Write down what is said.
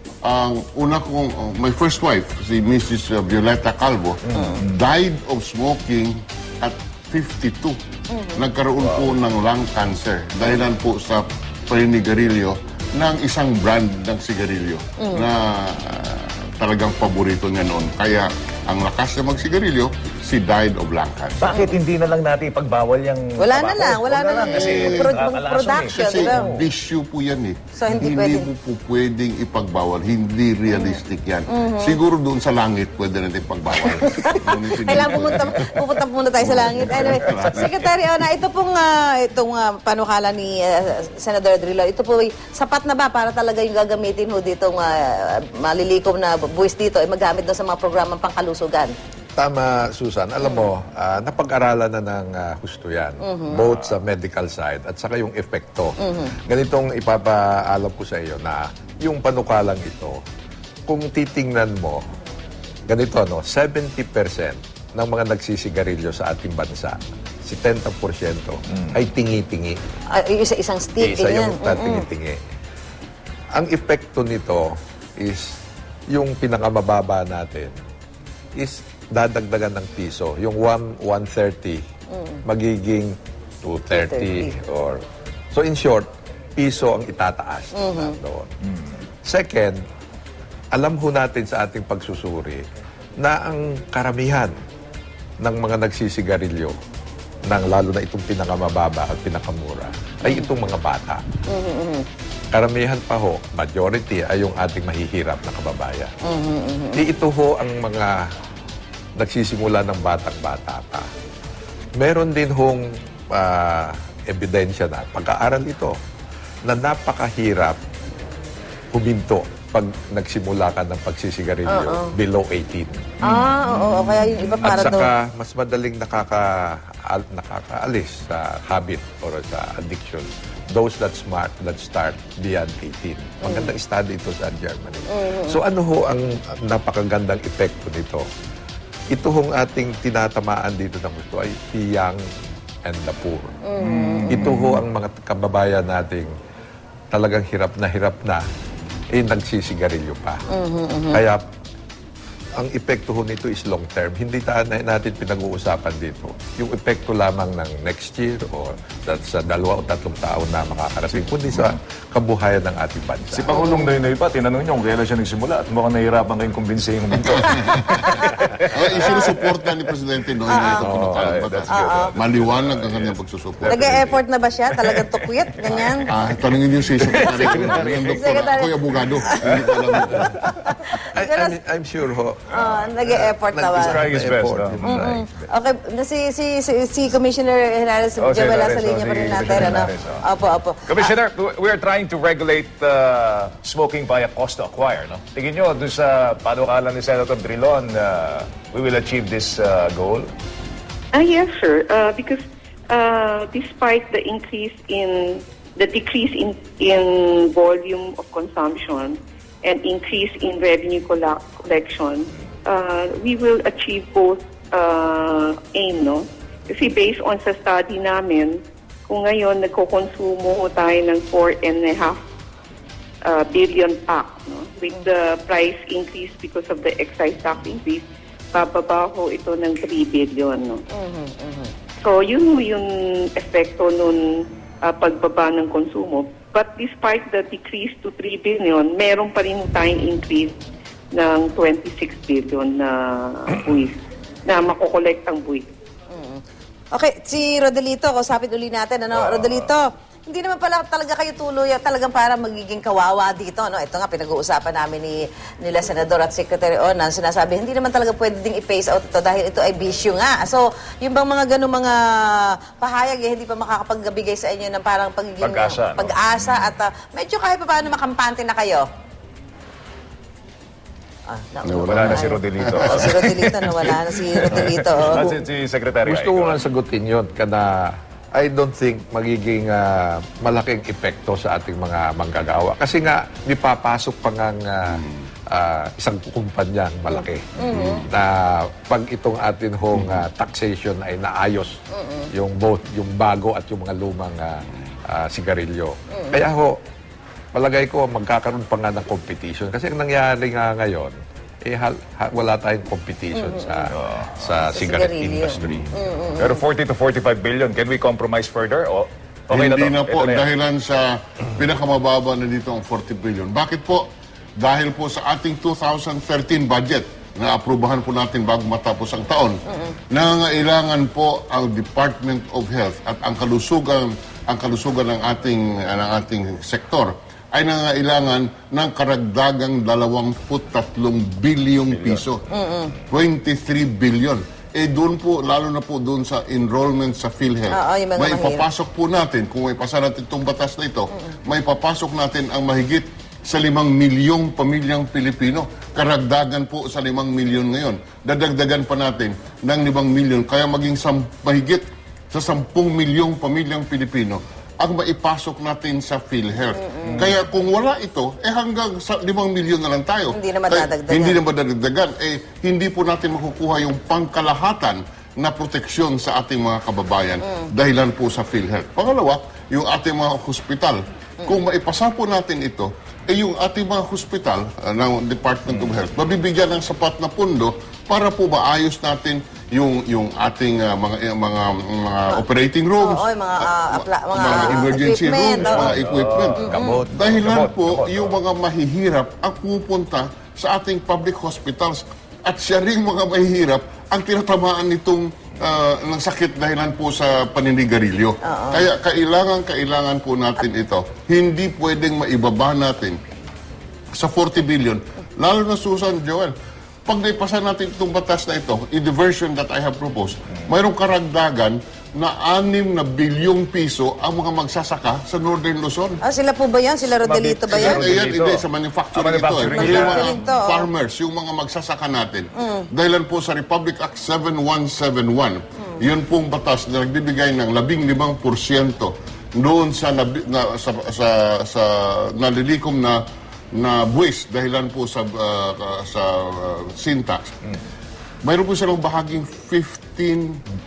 ang una kong, oh, my first wife, si Mrs. Violeta Calvo, died of smoking at 52. Nagkaroon po ng lung cancer. Dahilan po sa paninigarilyo ng isang brand ng sigarilyo na ah, talagang paborito niya noon. Kaya ang lakas na magsigarilyo, she died of lung cancer. Bakit hindi na lang natin ipagbawal yung Wala na lang, wala na lang. Kasi Pro- nakakalason production. Kasi Diba? bisyo po yan eh. So, hindi pwedeng- mo po pwedeng ipagbawal. Hindi realistic yan. Mm-hmm. Siguro doon sa langit pwede natin ipagbawal. Ngunit hindi Kailangan pwede. pumunta, pupunta muna tayo sa langit. Anyway, Secretary Ona, ito pong ah, itong ah, panukala ni ah, Senator Drilon, ito po ay sapat na ba para talaga yung gagamitin ho ditong ah, malilikom na buwis dito ay magamit doon sa mga programang pangkalusugan? Tama, Susan. Alam mo, ah, napag-aralan na ng ah, husto yan. Both sa medical side at saka yung epekto. Ganitong ipapaalam ko sa iyo na yung panukalang ito, kung titingnan mo, ganito, no, 70% ng mga nagsisigarilyo sa ating bansa, 70% ay tingi-tingi. Ah, yung isa isang stick, Isa ganyan. yung tatingi-tingi. Ang epekto nito is yung pinakamababa natin is dadagdagan ng piso. Yung 1, 130 magiging 230 or so in short, piso ang itataas doon. Second, alam ho natin sa ating pagsusuri na ang karamihan ng mga nagsisigarilyo ng lalo na itong pinakamababa at pinakamura ay itong mga bata. Karamihan pa ho, majority ay yung ating mahihirap na kababayan. Di ito ho ang mga nagsisimula ng batang-bata pa. Meron din hong ah, ebidensya na pag-aaral ito na napakahirap huminto pag nagsimula ka ng pagsisigarilyo below 18. Ah, oo, oo, kaya yung iba para At saka, mas madaling nakaka, al- nakakaalis sa habit or sa addiction. Those that smart, that start beyond 18. Magandang study ito sa Germany. So ano ho ang napakagandang epekto nito? Ito hong ating tinatamaan dito ng gusto ay the young and the poor. Ito ho ang mga kababayan nating talagang hirap na hirap na eh nagsisigarilyo pa. Kaya ang epekto ho nito is long term. Hindi ta na- natin pinag-uusapan dito. Yung epekto lamang ng next year o sa, sa dalawa o tatlong taon na makakarating, kundi sa kabuhayan ng ating bansa. Si Pangulong Noynoy pa, tinanong niyo kung kailan siya nagsimula at mukhang nahihirapan kayong kumbinsihin huminto. Ah, isinusuporta ni Presidente Noy na ito pinukala. okay, that's good. Ah, Maliwanag ang kanyang pagsusuporta. Nag-e-effort na ba siya? Talagang tukwit? Ganyan? Ah, tanungin niyo si Secretary. Ang doktor, ako'y abogado. Hindi ko alam. I'm, I'm sure ho. Oh, nag-e-effort na ba? He's trying his best. Okay, na si, si, si, si Commissioner Henares Oh, si Joel Oh, pa rin natin. Commissioner Ano? Oh. Opo, opo. Commissioner, we are trying to regulate uh, smoking via cost to acquire. No? Tingin nyo, doon sa panukala ni Senator Drilon, uh, we will achieve this uh, goal? Ah, yes, sir. Uh, because uh, despite the increase in the decrease in in volume of consumption and increase in revenue colla- collection, uh, we will achieve both uh, aim, no? Kasi based on sa study namin, kung ngayon nagkokonsumo tayo ng four and a half uh, billion pack, no? With the price increase because of the excise tax increase, bababa ho ito ng 3 billion, no? So, yun yung epekto nun uh, pagbaba ng konsumo. But despite the decrease to 3 billion, meron pa rin tayong increase ng 26 billion na buwis, na makokolekt ang buwis. Okay, si Rodelito, kusapin uli natin. Ano? Rodelito, hindi naman pala talaga kayo tuloy talagang para magiging kawawa dito. No? Ito nga, pinag-uusapan namin ni nila Senador at Secretary Onan, sinasabi, hindi naman talaga pwede ding i-phase out ito dahil ito ay bisyo nga. So, yung bang mga ganun mga pahayag, eh, hindi pa makakapagbigay sa inyo ng parang pagiging Pag-asa, no? at ah, medyo kahit pa paano makampante na kayo. Ah, na, Wala na si Rodelito. Oh, si Rodelito, nawala na si Rodelito. oh. Si, si Secretary Gusto ko nga sagutin yun kana I don't think magiging ah, malaking epekto sa ating mga manggagawa. Kasi nga, di papasok pa nga ah, ah, isang kumpanyang malaki na pag itong atin hong ah, taxation ay naayos yung both yung bago at yung mga lumang ah, ah, sigarilyo. Kaya ho, palagay ko magkakaroon pa nga ng competition. Kasi ang nangyari nga ngayon, eh, hal- ha- wala tayong competition sa sa cigarette sigarilyo. industry. Pero 40 to 45 billion, can we compromise further? O, okay Hindi na na, po na yan. dahilan sa pinakamababa na dito ang 40 billion. Bakit po? Dahil po sa ating 2013 budget na aprubahan po natin bago matapos ang taon, nangangailangan po ang Department of Health at ang kalusugan ang kalusugan ng ating ng ating sektor ay nangangailangan ng karagdagang 23 bilyong piso. 23 billion. Eh doon po, lalo na po doon sa enrollment sa PhilHealth, Oo, yung mga may mahirap. ipapasok po natin, kung may pasa natin itong batas na ito, may papasok natin ang mahigit sa limang milyong pamilyang Pilipino. Karagdagan po sa limang milyon ngayon. Dadagdagan pa natin ng limang milyon. Kaya maging sam, mahigit sa sampung milyong pamilyang Pilipino ang maipasok natin sa PhilHealth. Kaya kung wala ito, eh hanggang sa limang milyon na lang tayo. Hindi na madadagdagan. Hindi na madadagdagan. Eh, hindi po natin makukuha yung pangkalahatan na proteksyon sa ating mga kababayan dahilan po sa PhilHealth. Pangalawa, yung ating mga hospital. Kung maipasa po natin ito, eh yung ating mga hospital uh, ng Department of Health, mabibigyan ng sapat na pundo para po maayos natin yung yung ating uh, mga eh, mga mga operating rooms, Oo, mga, uh, apla- mga emergency equipment, rooms, oo. mga equipment. Gamot. Dahilan Gamot, po, gamot, yung mga mahihirap ang pupunta sa ating public hospitals at siya ring mga mahihirap ang tinatamaan nitong ah, ng sakit dahilan po sa paninigarilyo. Kaya kailangan, kailangan po natin ito. Hindi pwedeng maibaba natin sa 40 billion. Lalo na Susan Joel, pag naipasa natin itong batas na ito, in the version that I have proposed, mayroong karagdagan na 6 na bilyong piso ang mga magsasaka sa Northern Luzon. Ah, sila po ba yan? Sila Rodelito ba yan? Sila- Ayan, Dito. hindi, sa manufacturing, Ah, manufacturing ito. Eh. Yung mga Manufacturing to, oh. farmers, yung mga magsasaka natin. Dahilan po sa Republic Act 7171, yun pong batas na nagbibigay ng 15% doon sa, nabi- na, sa, sa, sa nalilikom na na buwis dahilan po sa uh, uh, sa uh, sin tax. Mayroon po silang bahaging 15%.